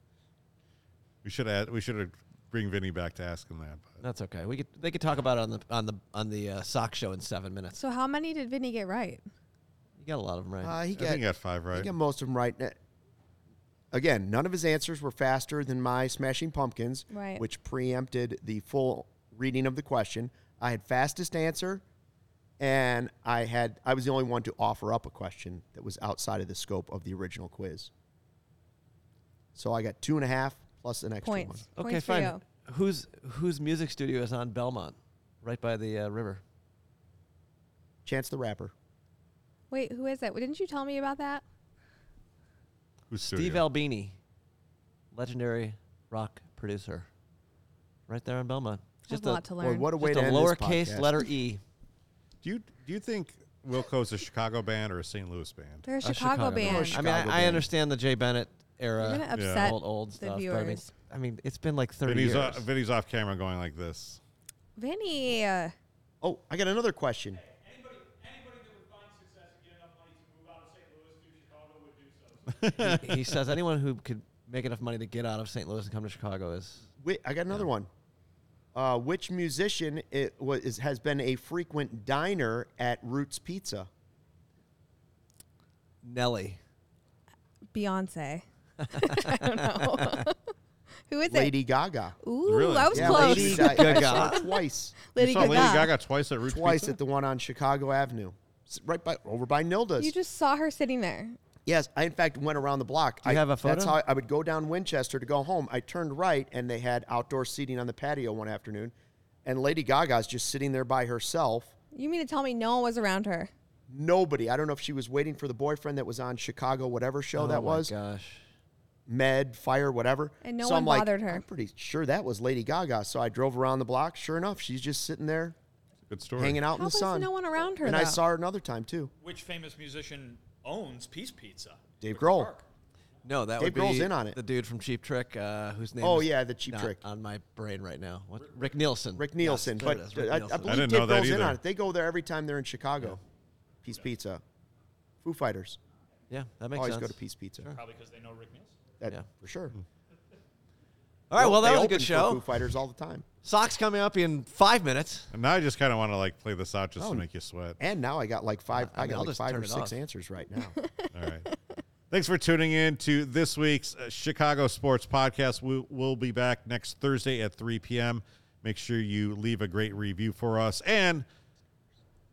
We should add, we should bring Vinny back to ask him that. But That's okay. We could they could talk about it on the on the on the uh, sock show in seven minutes. So how many did Vinny get right? You got a lot of them right. Uh, he I got, think he got five he right. got most of them right. Uh, Again, none of his answers were faster than my Smashing Pumpkins, Right. which preempted the full reading of the question. I had fastest answer, and I had I was the only one to offer up a question that was outside of the scope of the original quiz. So I got two and a half plus an extra one. Points. okay, Points fine. for you. Whose whose music studio is on Belmont, right by the uh, river? Chance the Rapper. Wait, who is that? Didn't you tell me about that? Who's Steve studio? Albini, legendary rock producer, right there in Belmont. I have a lot to learn. Boy, what a way just to a end this lowercase podcast. letter E. Do you do you think Wilco's a Chicago band or a St. Louis band? They're a Uh, Chicago, band. Bush. I mean, Oh, Chicago I, I band. understand the Jay Bennett You're era, gonna Yeah. upset old old the stuff. But I mean, viewers. I mean, it's been like thirty Vinny's, years. uh, Vinny's off camera going like this. Vinny, uh, Oh, I got another question. he, he says anyone who could make enough money to get out of St. Louis and come to Chicago is Wait, I got another one. Uh, which musician it was, is, has been a frequent diner at Roots Pizza? Nelly. Beyonce. I don't know. Who is Lady Gaga. it? Ooh, Really? I was Yeah, close. Lady Lady, Gaga. I saw her twice. you saw Lady Gaga twice at Roots Twice Pizza? at the one on Chicago Avenue, S- right by over by Nilda's. You just saw her sitting there. yes, I in fact went around the block. Do you I have a That's photo? how I, I would go down Winchester to go home. I turned right, and they had outdoor seating on the patio one afternoon, and Lady Gaga's just sitting there by herself. You mean to tell me no one was around her? Nobody. I don't know if she was waiting for the boyfriend that was on Chicago, whatever show Oh that my was. gosh. med, fire, whatever. And no so one I'm like, bothered her. I'm pretty sure that was Lady Gaga. So I drove around the block. Sure enough, she's just sitting there Good story. hanging out in the How was sun. no one around her? and though? I saw her another time too. Which famous musician owns Peace Pizza? Dave Grohl. Park. No, that Dave would be Grohl's in on it. the dude from Cheap Trick, uh, whose name Oh, is yeah, the Cheap not Trick. on my brain right now. What? Rick Nielsen. Rick Nielson. Yes, there it is, Rick but uh, I, I Nielsen. believe didn't Dave know that Grohl's in either. on it. They go there every time they're in Chicago. Peace Pizza. Foo Fighters. yeah, that makes Always sense. go to Peace Pizza. Probably because they know Rick Nielsen. That, Yeah. For sure. All right, well, that They was a open good for Foo show. Fighters all the time. Socks coming up in five minutes. And now I just kind of want to like play this out just Oh, to make you sweat. And now I got like five. I I, mean, got I'll like just five turn or it six off. answers right now. All right. Thanks for tuning in to this week's uh, Chicago Sports Podcast. We will be back next Thursday at 3 p.m. Make sure you leave a great review for us. And